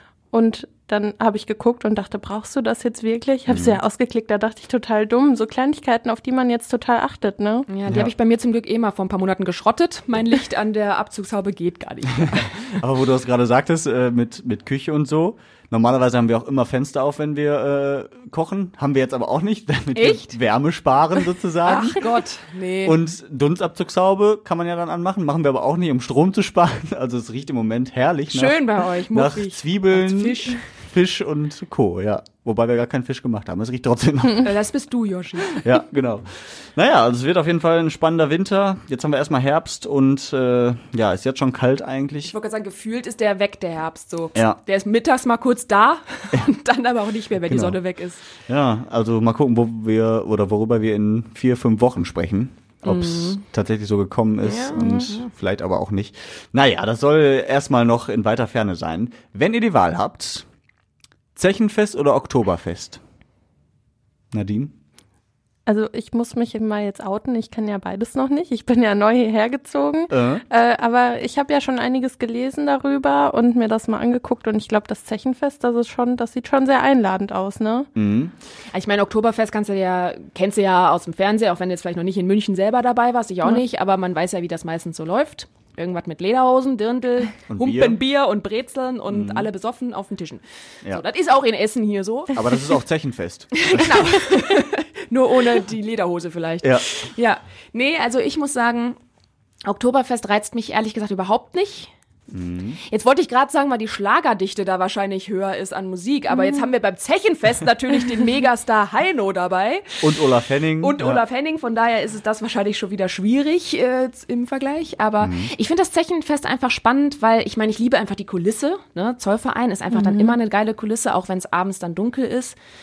Und dann habe ich geguckt und dachte, brauchst du das jetzt wirklich? Ich habe Mhm. sie ja ausgeklickt, da dachte ich total dumm. So Kleinigkeiten, auf die man jetzt total achtet, ne? Ja, die Ja. habe ich bei mir zum Glück eh mal vor ein paar Monaten geschrottet. Mein Licht an der Abzugshaube geht gar nicht. mehr. Aber wo du das gerade sagtest, äh, mit, mit Küche und so. Normalerweise haben wir auch immer Fenster auf, wenn wir äh, kochen. Haben wir jetzt aber auch nicht, damit Echt? wir Wärme sparen sozusagen. Ach Gott, nee. Und Dunstabzugshaube kann man ja dann anmachen, machen wir aber auch nicht, um Strom zu sparen. Also es riecht im Moment herrlich Schön nach, bei euch, nach muffig. Zwiebeln, Nach Fisch. Fisch und Co. Ja, wobei wir gar keinen Fisch gemacht haben. Es riecht trotzdem noch. Das bist du, Yoshi. ja, genau. Naja, also es wird auf jeden Fall ein spannender Winter. Jetzt haben wir erstmal Herbst und äh, ja, ist jetzt schon kalt Ich eigentlich. wollte gerade sagen, gefühlt ist der weg, der Herbst so. Ja. Der ist mittags mal kurz da und dann aber auch nicht mehr, wenn die Genau. Sonne weg ist. Ja, also mal gucken, wo wir oder worüber wir in vier, fünf Wochen sprechen. Ob es tatsächlich so gekommen ist Mhm. Ja, und vielleicht aber auch nicht. Naja, das soll erstmal noch in weiter Ferne sein. Wenn ihr die Wahl habt, Zechenfest oder Oktoberfest? Nadine? Also ich muss mich mal jetzt outen. Ich kann ja beides noch nicht. Ich bin ja neu hierher gezogen. Äh? Äh, aber ich habe ja schon einiges gelesen darüber und mir das mal angeguckt. Und ich glaube, das Zechenfest, das ist schon, das sieht schon sehr einladend aus, ne? Mhm. Ich meine, Oktoberfest kannst du ja, kennst du ja aus dem Fernseher, auch wenn du jetzt vielleicht noch nicht in München selber dabei warst, ich auch nicht, aber man weiß ja, wie das meistens so läuft. Irgendwas mit Lederhosen, Dirndl, Und Humpenbier und Brezeln und alle besoffen auf den Tischen. Ja. So, das ist auch in Essen hier so, Aber das ist auch Zechenfest. nur ohne die Lederhose vielleicht. ja. Ja, nee, also ich muss sagen, Oktoberfest reizt mich ehrlich gesagt überhaupt nicht. Jetzt wollte ich gerade sagen, weil die Schlagerdichte da wahrscheinlich höher ist an Musik, aber jetzt haben wir beim Zechenfest natürlich den Megastar Heino dabei Und Olaf Henning. und ja. Olaf Henning, von daher ist es das wahrscheinlich schon wieder schwierig äh, im Vergleich, aber ich finde das Zechenfest einfach spannend, weil ich meine, ich liebe einfach die Kulisse, ne? Zollverein ist einfach dann immer eine geile Kulisse, auch wenn es abends dann dunkel ist.